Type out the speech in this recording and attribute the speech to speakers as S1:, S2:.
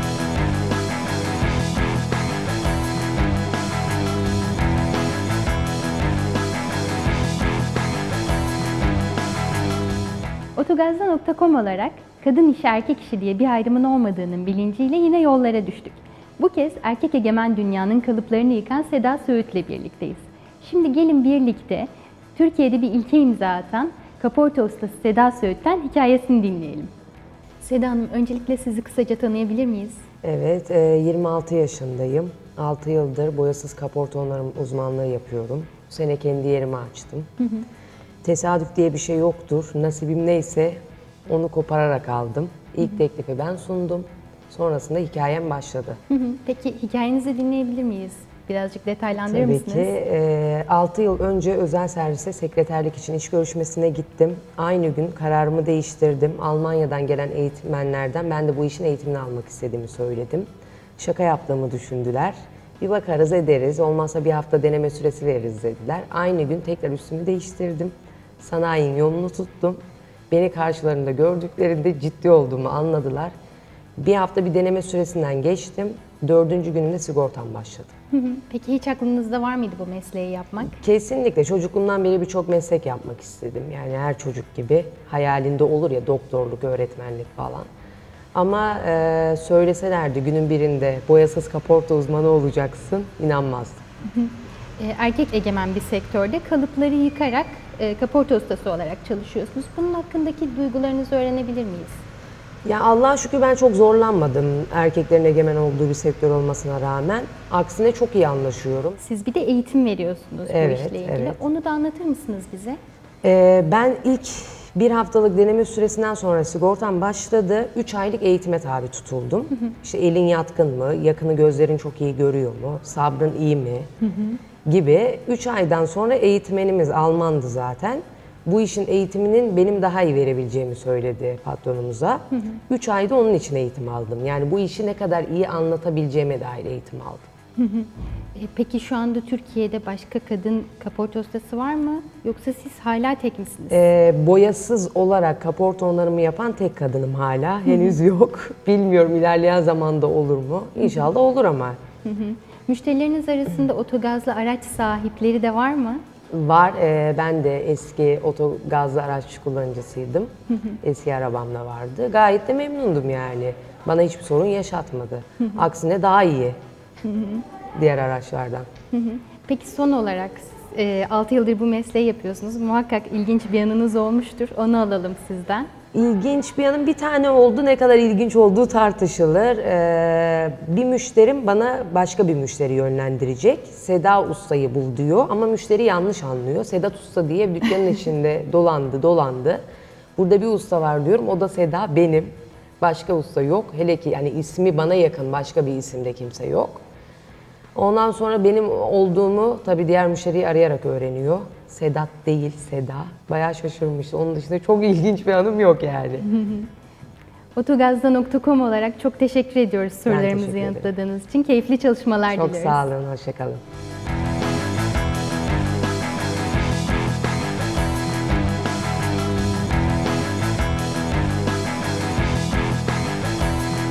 S1: Otogazda.com olarak kadın işi erkek işi diye bir ayrımın olmadığının bilinciyle yine yollara düştük. Bu kez erkek egemen dünyanın kalıplarını yıkan Seda Söğüt'le birlikteyiz. Şimdi gelin birlikte Türkiye'de bir ilke imza atan kaporta ustası Seda Söğüt'ten hikayesini dinleyelim. Seda Hanım öncelikle sizi kısaca tanıyabilir miyiz?
S2: Evet, e, 26 yaşındayım. 6 yıldır boyasız kaporta onarım uzmanlığı yapıyorum. Bu sene kendi yerimi açtım. Tesadüf diye bir şey yoktur. Nasibim neyse onu kopararak aldım. İlk teklifi ben sundum. Sonrasında hikayem başladı.
S1: Hı hı. Peki hikayenizi dinleyebilir miyiz? Birazcık detaylandırır
S2: Tabii
S1: mısınız?
S2: ki. 6 yıl önce özel servise sekreterlik için iş görüşmesine gittim. Aynı gün kararımı değiştirdim. Almanya'dan gelen eğitmenlerden ben de bu işin eğitimini almak istediğimi söyledim. Şaka yaptığımı düşündüler. Bir bakarız ederiz, olmazsa bir hafta deneme süresi veririz dediler. Aynı gün tekrar üstümü değiştirdim. Sanayinin yolunu tuttum. Beni karşılarında gördüklerinde ciddi olduğumu anladılar. Bir hafta bir deneme süresinden geçtim. Dördüncü gününde sigortam başladı.
S1: Peki hiç aklınızda var mıydı bu mesleği yapmak?
S2: Kesinlikle çocukluğumdan beri birçok meslek yapmak istedim. Yani her çocuk gibi hayalinde olur ya doktorluk, öğretmenlik falan. Ama e, söyleselerdi günün birinde boyasız kaporta uzmanı olacaksın inanmazdım.
S1: E, erkek egemen bir sektörde kalıpları yıkarak e, kaporta ustası olarak çalışıyorsunuz. Bunun hakkındaki duygularınızı öğrenebilir miyiz?
S2: Ya Allah'a şükür ben çok zorlanmadım erkeklerin egemen olduğu bir sektör olmasına rağmen. Aksine çok iyi anlaşıyorum.
S1: Siz bir de eğitim veriyorsunuz
S2: Evet,
S1: bu işle ilgili.
S2: evet.
S1: Onu da anlatır mısınız bize?
S2: Ee, ben ilk bir haftalık deneme süresinden sonra sigortam başladı. 3 aylık eğitime tabi tutuldum. İşte elin yatkın mı, yakını gözlerin çok iyi görüyor mu, sabrın iyi mi gibi. 3 aydan sonra eğitmenimiz Almandı zaten. Bu işin eğitiminin benim daha iyi verebileceğimi söyledi patronumuza. 3 ayda onun için eğitim aldım. Yani bu işi ne kadar iyi anlatabileceğime dair eğitim aldım.
S1: E, peki şu anda Türkiye'de başka kadın kaporta ustası var mı? Yoksa siz hala tek misiniz?
S2: Ee, boyasız olarak kaporta onarımı yapan tek kadınım hala. Henüz yok. Bilmiyorum ilerleyen zamanda olur mu? İnşallah olur ama.
S1: Müşterileriniz arasında otogazlı araç sahipleri de var mı?
S2: Var. ee, ben de eski otogazlı araç kullanıcısıydım. eski arabam da vardı. Gayet de memnundum yani. Bana hiçbir sorun yaşatmadı. Aksine daha iyi. Diğer araçlardan.
S1: Peki son olarak 6 yıldır bu mesleği yapıyorsunuz. Muhakkak ilginç bir yanınız olmuştur. Onu alalım sizden.
S2: İlginç bir yanım bir tane oldu. Ne kadar ilginç olduğu tartışılır. Ee, bir müşterim bana başka bir müşteri yönlendirecek. Seda Usta'yı bul diyor ama müşteri yanlış anlıyor. Sedat Usta diye dükkanın içinde dolandı dolandı. Burada bir usta var diyorum. O da Seda benim. Başka usta yok. Hele ki yani ismi bana yakın başka bir isimde kimse yok. Ondan sonra benim olduğumu tabii diğer müşteriyi arayarak öğreniyor. Sedat değil, Seda. Bayağı şaşırmış. Onun dışında çok ilginç bir anım yok yani.
S1: Otogazda.com olarak çok teşekkür ediyoruz sorularımızı
S2: teşekkür ederim.
S1: yanıtladığınız için. Keyifli çalışmalar
S2: çok
S1: diliyoruz.
S2: sağ olun, hoşçakalın.